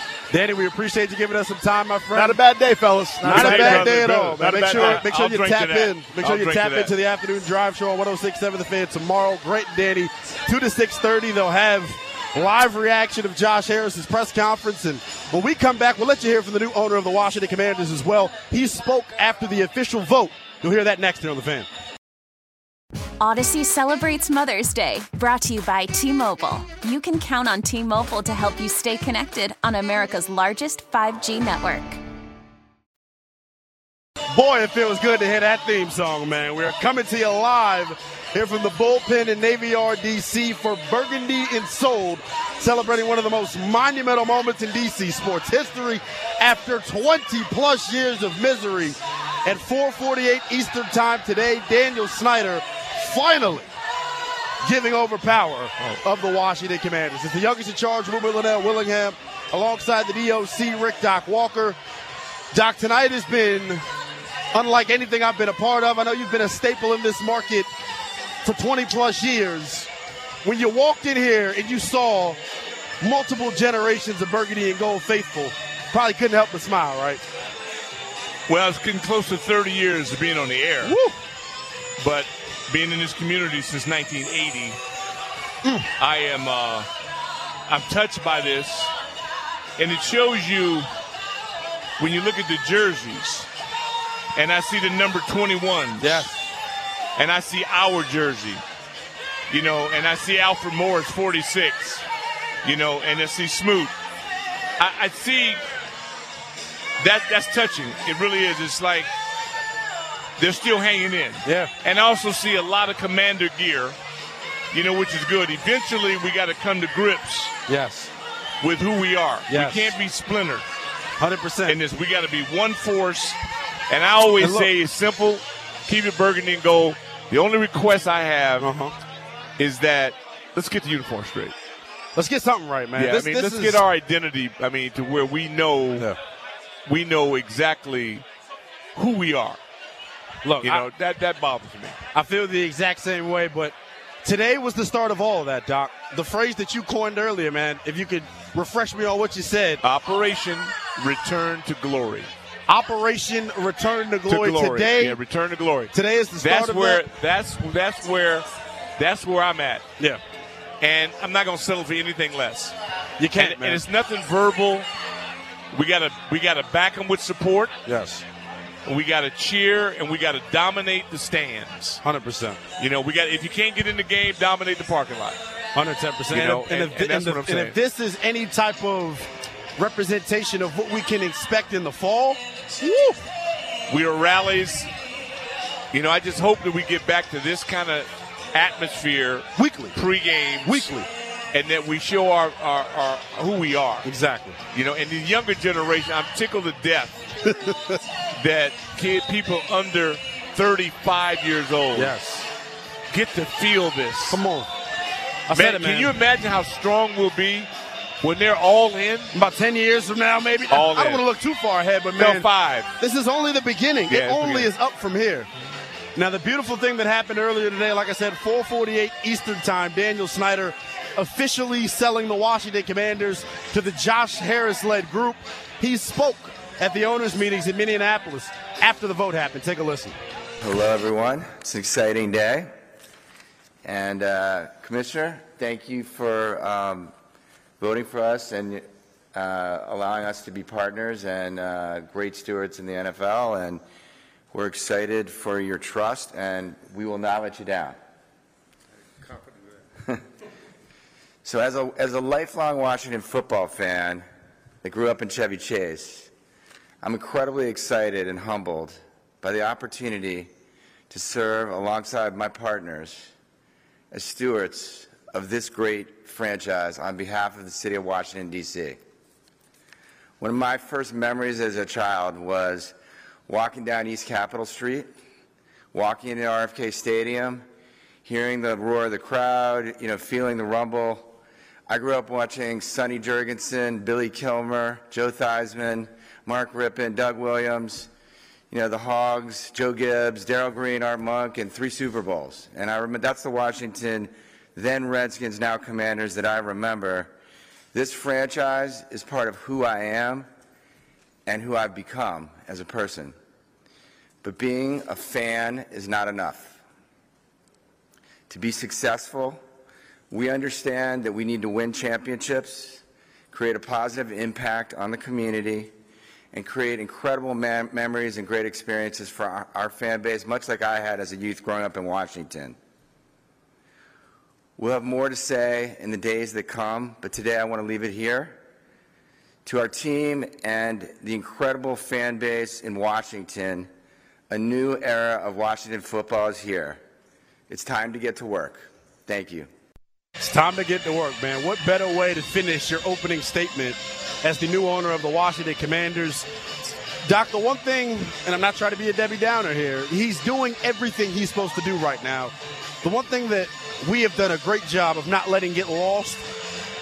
Danny, we appreciate you giving us some time, my friend. Not a bad day, fellas. Not, a bad day at all. Not man. a Make bad sure, day. make sure I'll you drink to tap that. in. Make I'll sure you drink to tap that. into the afternoon drive show on 106.7 The Fan tomorrow. Great, Danny. 2 to 6.30, they'll have live reaction of Josh Harris's press conference. And when we come back, we'll let you hear from the new owner of the Washington Commanders as well. He spoke after the official vote. You'll hear that next here on The Fan. Odyssey celebrates Mother's Day, brought to you by T Mobile. You can count on T Mobile to help you stay connected on America's largest 5G network. Boy, it feels good to hear that theme song, man. We're coming to you live here from the bullpen in Navy Yard, D.C. for Burgundy and Sold, celebrating one of the most monumental moments in D.C. sports history after 20 plus years of misery. At 4:48 Eastern Time today, Daniel Snyder finally giving over power of the Washington Commanders. It's the youngest in charge, Wilbur Linnell Willingham, alongside the DOC, Rick Doc Walker. Doc, tonight has been unlike anything I've been a part of. I know you've been a staple in this market for 20 plus years. When you walked in here and you saw multiple generations of burgundy and gold faithful, probably couldn't help but smile, right? Well, it's getting close to 30 years of being on the air. Woo! But being in this community since 1980, I am uh, I'm touched by this, and it shows you when you look at the jerseys, and I see the number 21s. Yes. And I see our jersey, you know, and I see Alfred Morris 46, you know, and I see Smoot. I, I see that that's touching. It really is. It's like they're still hanging in. Yeah. And I also see a lot of commander gear, you know, which is good. Eventually, we got to come to grips Yes. with who we are. Yes. We can't be splintered. 100%. In this, we got to be one force. And I always And look- say it's simple keep it burgundy and gold. The only request I have Uh-huh. is that let's get the uniform straight. Let's get something right, man. Yeah, This- I mean, this let's is- get our identity. I mean, to where we know, we know exactly who we are. Look, you I- know that that bothers me. I feel the exact same way, but today was the start of all of that, Doc. The phrase that you coined earlier, man, if you could refresh me on what you said Operation Return to Glory. Operation Return to Glory, today. yeah, return to glory. Today is the start that's of where that. that's that's where that's where I'm at. Yeah, and I'm not gonna settle for anything less. You can't, And, man. and it's nothing verbal. We gotta we gotta back them with support. Yes. We gotta cheer and we gotta dominate the stands. Hundred percent. You know, we got if you can't get in the game, dominate the parking lot. Hundred ten percent. You And know, if- and, and if and thi- that's what and I'm if- and saying. if this is any type of representation of what we can expect in the fall, woo, we are rallies. You know, I just hope that we get back to this kind of atmosphere weekly, pregame, weekly, and that we show our, our, our who we are exactly. You know, and the younger generation, I'm tickled to death that kid people under 35 years old, yes, get to feel this. Come on, I man, said it, man. Can you imagine how strong we'll be when they're all in? About 10 years from now, maybe. All I don't in. want to look too far ahead, but No, man, five. This is only the beginning. Yeah, it it's the only beginning. is up from here. Now, the beautiful thing that happened earlier today, like I said, 4:48 Eastern Time, Daniel Snyder officially selling the Washington Commanders to the Josh Harris-led group. He spoke at the owners' meetings in Minneapolis after the vote happened. Take a listen. Hello, everyone. It's an exciting day. And uh, Commissioner, thank you for um, voting for us and uh, allowing us to be partners and uh, great stewards in the NFL. And we're excited for your trust, and we will not let you down. So, as a, as a lifelong Washington football fan that grew up in Chevy Chase, I'm incredibly excited and humbled by the opportunity to serve alongside my partners as stewards of this great franchise on behalf of the city of Washington, D.C. One of my first memories as a child was walking down East Capitol Street, walking into RFK Stadium, hearing the roar of the crowd, you know, feeling the rumble. I grew up watching Sonny Jurgensen, Billy Kilmer, Joe Theismann, Mark Rippon, Doug Williams, you know, the Hogs, Joe Gibbs, Daryl Green, Art Monk, and three Super Bowls. And I remember that's the Washington, then Redskins, now Commanders that I remember. This franchise is part of who I am and who I've become as a person. But being a fan is not enough. To be successful, we understand that we need to win championships, create a positive impact on the community, and create incredible mem- memories and great experiences for our, our fan base, much like I had as a youth growing up in Washington. We'll have more to say in the days that come, but today I want to leave it here. To our team and the incredible fan base in Washington, a new era of Washington football is here. It's time to get to work. Thank you. It's time to get to work, man. What better way to finish your opening statement as the new owner of the Washington Commanders? Doc, the one thing, and I'm not trying to be a Debbie Downer here, he's doing everything he's supposed to do right now. The one thing that we have done a great job of not letting get lost.